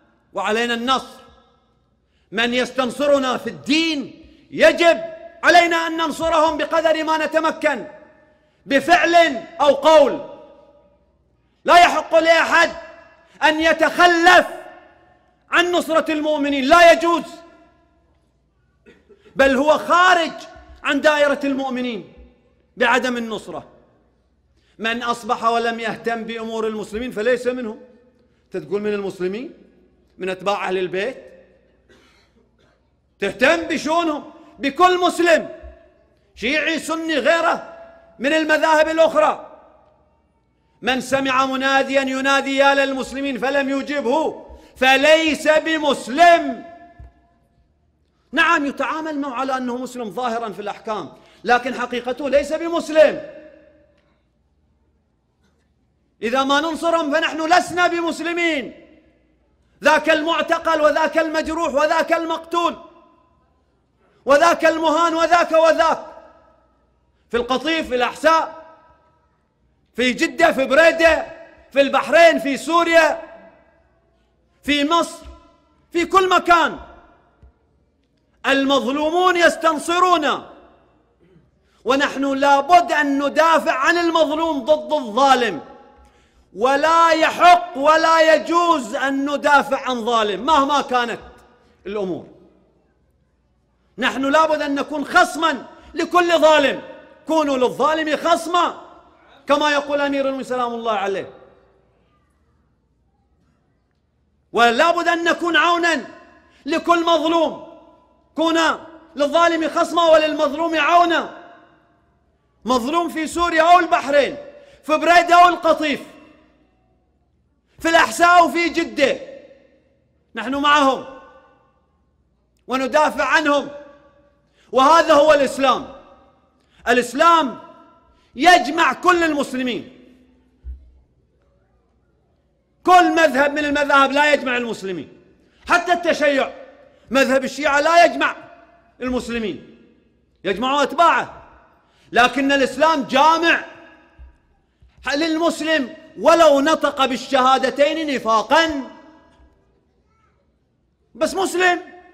وعلينا النصر. من يستنصرنا في الدين يجب علينا أن ننصرهم بقدر ما نتمكن بفعل أو قول. لا يحق لأحد أن يتخلف عن نصرة المؤمنين لا يجوز. بل هو خارج عن دائرة المؤمنين بعدم النصرة. من أصبح ولم يهتم بأمور المسلمين فليس منهم. تقول من المسلمين؟ من أتباع أهل البيت؟ تهتم بشؤونهم بكل مسلم؟ شيعي سني غيره؟ من المذاهب الأخرى؟ من سمع مناديا ينادي يا للمسلمين فلم يجبه فليس بمسلم. نعم يتعامل معه على أنه مسلم ظاهرا في الأحكام لكن حقيقته ليس بمسلم. إذا ما ننصرهم فنحن لسنا بمسلمين. ذاك المعتقل وذاك المجروح وذاك المقتول وذاك المهان وذاك وذاك. في القطيف في الأحساء في جدة في بريدة في البحرين في سوريا في مصر في كل مكان. المظلومون يستنصرون. ونحن لابد أن ندافع عن المظلوم ضد الظالم. ولا يحق ولا يجوز أن ندافع عن ظالم مهما كانت الأمور. نحن لابد أن نكون خصما لكل ظالم. كونوا للظالم خصما كما يقول أمير سلام الله عليه. ولابد أن نكون عونا لكل مظلوم. كونا للظالم خصما وللمظلوم عونا. مظلوم في سوريا أو البحرين في بريدة أو القطيف. الأحساء وفي جدة. نحن معهم. وندافع عنهم. وهذا هو الإسلام. الإسلام يجمع كل المسلمين. كل مذهب من المذاهب لا يجمع المسلمين. حتى التشيع. مذهب الشيعة لا يجمع المسلمين. يجمع أتباعه. لكن الإسلام جامع. للمسلم ولو نطق بالشهادتين نفاقا. بس مسلم